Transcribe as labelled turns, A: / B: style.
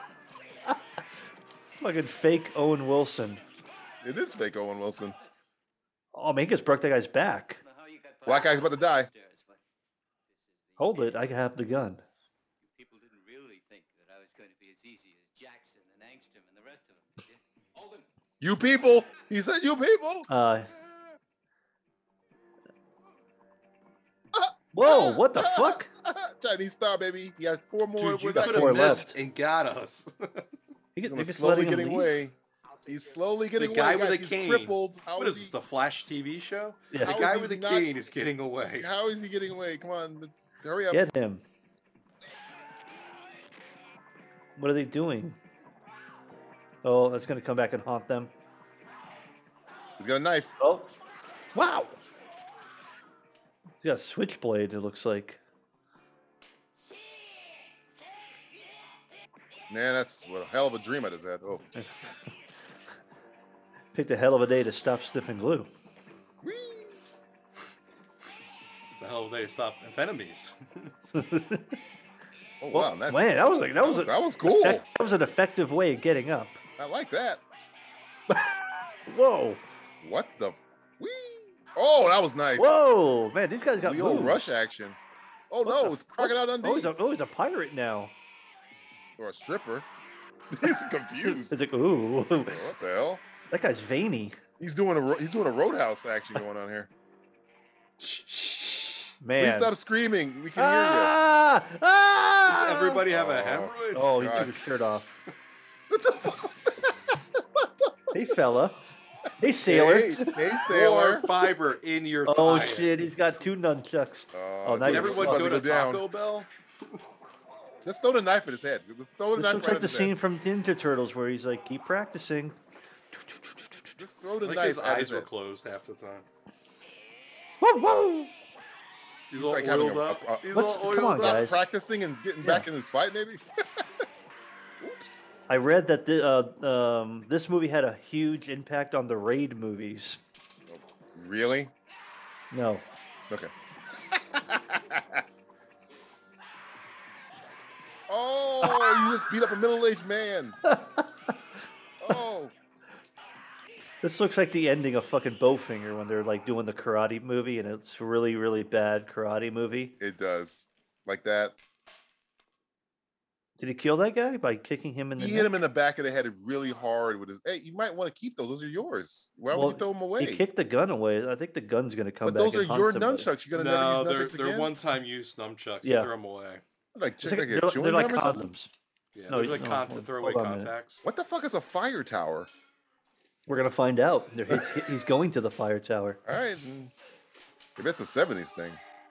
A: Fucking fake Owen Wilson.
B: It is fake Owen Wilson.
A: Oh, man, he just broke that guy's back.
C: Don't know how you got
B: Black
C: by
B: guy's about to die.
C: upstairs, but this is the
A: Hold
C: end.
A: it, I have the gun.
C: You people
B: You people. He said, you people.
A: Uh,
B: Uh,
A: whoa! What the fuck?
B: Chinese star, baby. He has four more.
D: Dude, you
B: We're not
D: could
A: four
D: have missed
A: left.
D: and got us.
A: You
B: He's
A: could-
B: gonna
A: they're just
B: slowly
A: letting him
B: getting
A: leave?
B: away. He's slowly getting
D: the guy
B: away.
D: with
B: Guys,
D: a
B: he's
D: cane.
B: crippled. How
D: what
B: is
D: is this? The Flash TV show?
A: Yeah.
D: The
B: How
D: guy
B: is he
D: with the
B: not-
D: cane is getting away.
B: he? How is he getting away? Come on, hurry up.
A: Get him. What are they doing? Oh, that's gonna come back and haunt them.
B: He's got a knife.
A: Oh, wow! He's got a switchblade. It looks like.
B: Man, that's what a hell of a dream I just had. Oh,
A: Picked a hell of a day to stop sniffing glue.
B: Whee!
D: It's a hell of a day to stop enemies.
B: oh
A: Well,
B: wow, that's,
A: man, that was like that was a,
B: that was cool.
A: that, that was an effective way of getting up.
B: I like that.
A: Whoa,
B: What the? F- Whee! Oh, that was nice.
A: whoa, man! These guys got
B: Wheel
A: moves.
B: rush action. Oh
A: What
B: no,
A: the
B: it's
A: fuck?
B: Crocodile
A: Oh, he's
B: Dundee
A: a, oh, he's a pirate now.
B: or a stripper. He's confused.
A: It's like, ooh,
B: what the hell?
A: that guy's veiny.
B: He's doing a ro- he's doing a roadhouse action going on here.
A: Man.
B: Please stop screaming. We can hear
A: ah!
D: Does
A: Ah!
D: everybody have a
B: Oh.
D: hemorrhoid?
A: Oh, he
B: God.
A: took his shirt off.
B: you. What the fuck was that?
A: Hey, fella. Hey, sailor.
B: Hey, hey
D: More
B: sailor.
D: fiber in your
A: Oh
D: thigh.
A: shit, he's got two nunchucks.
B: Oh,
A: now
D: Did
A: you-
D: everyone
A: About
D: go to
B: down.
D: Taco Bell?
B: Let's throw the knife at his head. Let's throw the
A: This
B: knife
A: looks
B: right
A: like
B: at
A: the
B: his head.
A: scene from Ninja Turtles where he's like, "Keep practicing."
B: Just throw the
D: Like
B: knife
D: his
B: at
D: eyes were
B: head.
D: closed half the time.
A: Whoa, whoa!
D: He's
B: He's
D: all
B: like having
D: oiled
B: a-
D: up.
B: a- a-
D: He's
A: What's-
D: all
A: uh, come
D: oiled
A: on,
D: up.
A: guys.
B: Practicing and getting back in his fight, maybe. Oops.
A: I read that the, uh, um, this movie had a huge impact on the Raid movies.
B: Really?
A: No,
B: Okay. oh, you just beat up a middle-aged man. Oh,
A: this looks like the ending of fucking Bowfinger when they're like doing the karate movie, and it's really, really bad karate movie.
B: it does. Like that.
A: Did he kill that guy by kicking him in the
B: He
A: neck?
B: hit him in the back of the head really hard with his. Hey, you might want to keep those. Those are yours. Why would
A: Well,
B: you throw them away?
A: He kicked the gun away. I think the gun's gonna come
B: but
A: back.
B: those
A: and
B: are
A: haunt
B: your
A: somebody.
B: nunchucks. You're gonna
D: No,
B: never
D: they're,
B: use nunchucks
D: they're
B: again.
D: one-time use nunchucks.
A: Yeah.
D: You throw them away.
B: Like,
A: It's
B: just
A: like-
B: like,
A: they're,
B: a
A: they're
B: chewing
A: like
B: gum or something?
A: condoms.
D: Yeah,
A: No,
D: they're
A: you-
D: like
A: no,
D: cont-
A: hold-
D: throwaway
A: hold on a minute.
D: contacts.
B: What the fuck is a fire tower?
A: We're gonna find out. There- He's, he's going to the fire tower. Oh,
B: All right, mm. maybe that's the '70s thing.